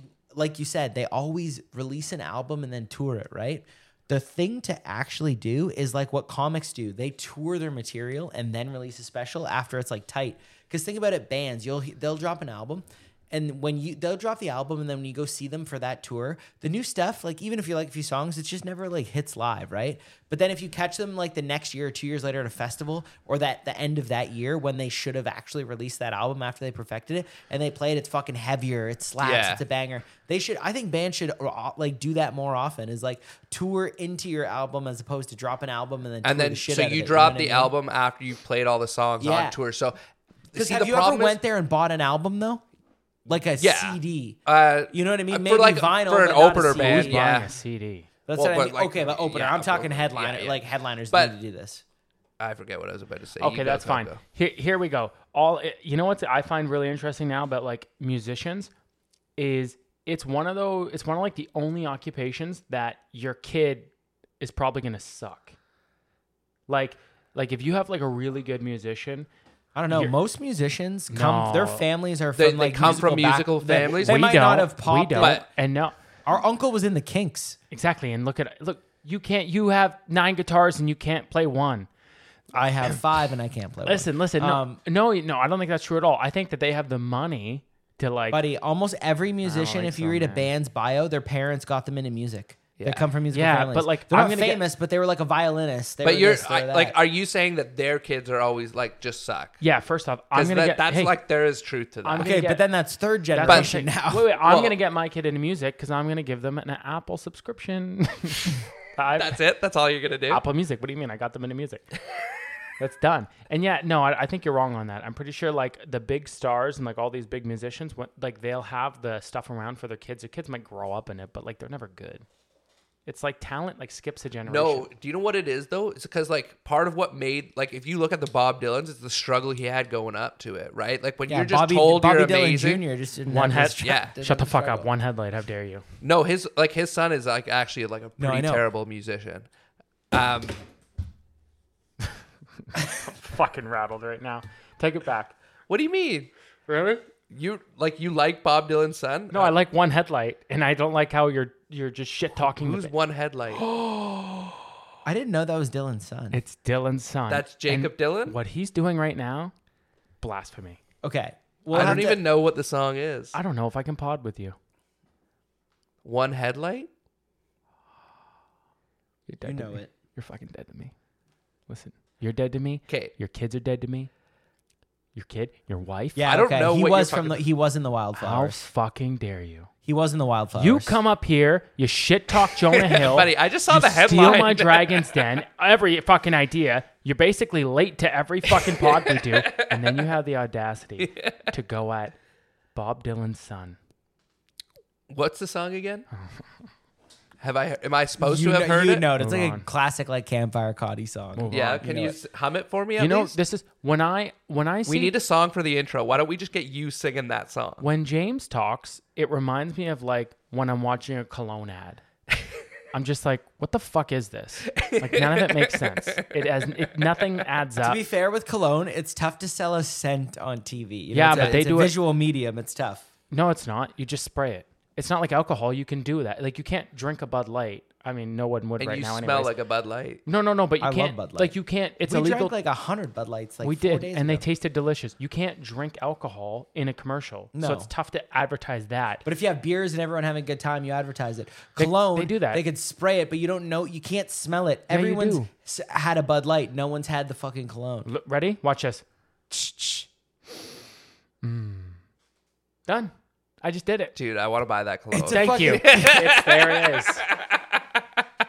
like you said, they always release an album and then tour it, right? The thing to actually do is like what comics do. They tour their material and then release a special after it's like tight. Cuz think about it, bands, you'll they'll drop an album and when you they'll drop the album and then when you go see them for that tour, the new stuff like even if you like a few songs, it just never like hits live, right? But then if you catch them like the next year or 2 years later at a festival or that the end of that year when they should have actually released that album after they perfected it and they play it it's fucking heavier, it slaps, Yeah. it's a banger. They should I think bands should uh, like do that more often is like tour into your album as opposed to drop an album and then tour and then the shit so out of it, you know drop what I the mean? album after you played all the songs Yeah. on tour. So, Because see, have the you ever problem is- went there and bought an album though? Like a Yeah. CD. Uh, you know what I mean? for Maybe like- vinyl for an but not a opener CD. band, Who's yeah. buying a CD? That's Well, what I but mean. like- okay, but opener. yeah, I'm talking opener, headliner. yeah, yeah. Like headliners But- need to do this. I forget what I was about to say. You Okay, go, that's fine. Coco. Here, here we go. All you know what I find really interesting now about like musicians is it's one of those it's one of like the only occupations that your kid is probably gonna suck. Like like if you have like a really good musician, I don't know. Most musicians come. No. Their families are from They- they like come from back- musical they- families. They we might don't, not have we popped. don't, it. But- and no, Our uncle was in the Kinks. exactly. And look at look, you can't. You have nine guitars and you can't play one. I have five, and I can't play. one. Listen, listen, no, Um, no, no. I don't think that's true at all. I think that they have the money to like. buddy. Almost every musician, think if you so, read a man. band's bio, their parents got them into music. They come from musical Yeah, families. but, like, they're I'm not gonna get- famous, but they were like a violinist. They But were you're this, they were I, like, that. are you saying that their kids are always like just suck? yeah. First off, I'm Because gonna that, get that's hey, like there is truth to that. I'm gonna okay? get- But then that's third That's what I'm generation saying. now. Wait, wait. I'm Well- gonna get my kid into music because I'm gonna give them an Apple subscription. I- that's it. That's all you're gonna do. Apple Music. What do you mean? I got them into music. That's done. And yeah, no, I, I think you're wrong on that. I'm pretty sure like the big stars and like all these big musicians, what, like they'll have the stuff around for their kids. Their kids might grow up in it, but like they're never good. It's like talent like skips a generation. No, do you know what it is though? It's because like part of what made like if you look at the Bob Dylan's, it's the struggle he had going up to it, right? Like when yeah, you're just Bobby, told Bobby you're Dylan amazing. Jr. just didn't one have head. his yeah. didn't Shut the have his fuck struggle. up. One headlight. How dare you? No, his like his son is like actually like a No, I pretty know. terrible musician. Um, Fucking rattled right now. Take it back. what do you mean? Really? You like you like Bob Dylan's son? Uh, No, I like one headlight, and I don't like how you're you're just shit talking. Who's one headlight? I didn't know that was Dylan's son. It's Dylan's son. That's Jacob Dylan? What he's doing right now, blasphemy. Okay. Well, I don't even know what the song is. I don't know if I can pod with you. One headlight? You're You dead to know me. it. You're fucking dead to me. Listen, you're dead to me. 'Kay. Your kids are dead to me. Your kid, your wife. Yeah, I don't okay. know He what you're was talking from the. He was in the How wildflowers. fucking dare you? He was in the wildflowers. You come up here, you shit talk Jonah Hill. Buddy, I just saw you the Steal headline. my Dragon's Den, every fucking idea. You're basically late to every fucking pod we do. And then you have the audacity to go at Bob Dylan's son. What's the song again? Have I? Am I supposed You to have know, heard you it? know it. It's Move like on. a classic, like campfire Cotty song. Yeah. on, Can you, s hum it for me? At You know, least? this is when I when I see we need a song for the intro. Why don't we just get you singing that song? when James talks, it reminds me of like when I'm watching a cologne ad. I'm just like, what the fuck is this? Like none of it makes sense. It has it, nothing adds To up. be fair with cologne, it's tough to sell a scent on TV. You know, Yeah, it's a- but they it's do a it- visual medium. It's tough. No, it's not. You just spray it. It's not like alcohol. You can do that. Like you can't drink a Bud Light. I mean, no one would and right you now. smell anyways. like a Bud Light. no, no, no. But you I love can't. Bud Light. Like you can't. It's we illegal. drank like a hundred Bud Lights. Like we four did, days and they ago. tasted delicious. You can't drink alcohol in a commercial, so No. it's tough to advertise that. But if you have beers and everyone having a good time, you advertise it. Cologne, they do that. They could spray it, but you don't know. You can't smell it. you Everyone's do. s- had a Bud Light. No one's had the fucking cologne. Look, ready? Watch this. Mm. Done. I just did it. Dude, I want to buy that cologne. It's a Thank fucking- you. it's, there it is.